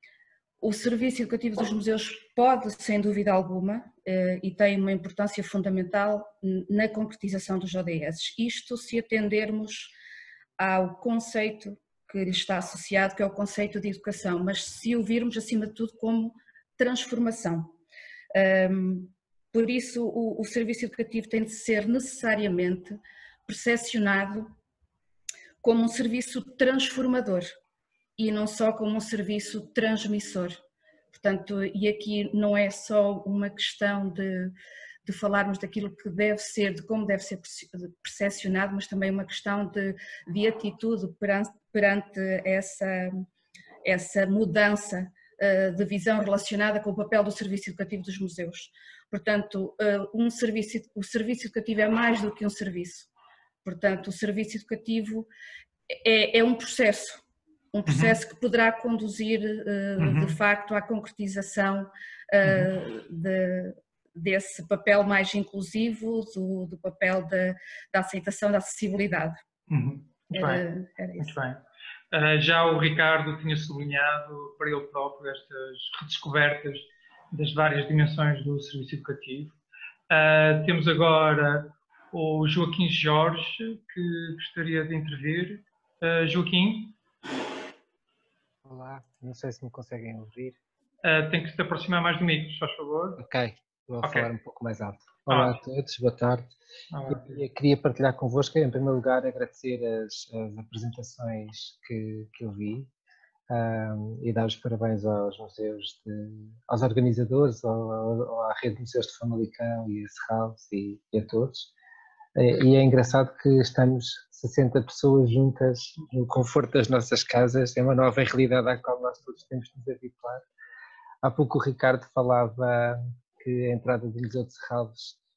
o Serviço Educativo dos Museus pode, sem dúvida alguma, eh, e tem uma importância fundamental na concretização dos ODS. Isto se atendermos ao conceito que lhe está associado, que é o conceito de educação, mas se o virmos acima de tudo como transformação. Por isso, o, o serviço educativo tem de ser necessariamente percepcionado como um serviço transformador e não só como um serviço transmissor. Portanto, e aqui não é só uma questão de, de falarmos daquilo que deve ser, de como deve ser percepcionado, mas também uma questão de, de atitude perante, perante essa, essa mudança uh, de visão relacionada com o papel do serviço educativo dos museus. Portanto, uh, um serviço, o serviço educativo é mais do que um serviço. Portanto, o serviço educativo é, é um processo, um processo uhum. que poderá conduzir uh, uhum. de facto à concretização uh, de, desse papel mais inclusivo, do, do papel da, da, aceitação, da acessibilidade. Uhum. Muito era, bem. Era Muito bem. Uh, já o Ricardo tinha sublinhado para ele próprio estas redescobertas das várias dimensões do serviço educativo. Temos agora o Joaquim Jorge, que gostaria de intervir. Joaquim? Olá, não sei se me conseguem ouvir. Uh, tem que se aproximar mais do micro, se faz favor. Ok, vou okay. falar um pouco mais alto. Olá ah. a todos, boa tarde. Ah. Eu queria partilhar convosco, em primeiro lugar, agradecer as, as apresentações que, que eu vi um, e dar os parabéns aos museus, de, aos organizadores, ao, ao, à rede de museus de Famalicão e a Serralves e, e a todos. E é engraçado que estamos 60 pessoas juntas no conforto das nossas casas, é uma nova realidade à qual nós todos temos de nos habituar. Há pouco o Ricardo falava que a entrada de Serralves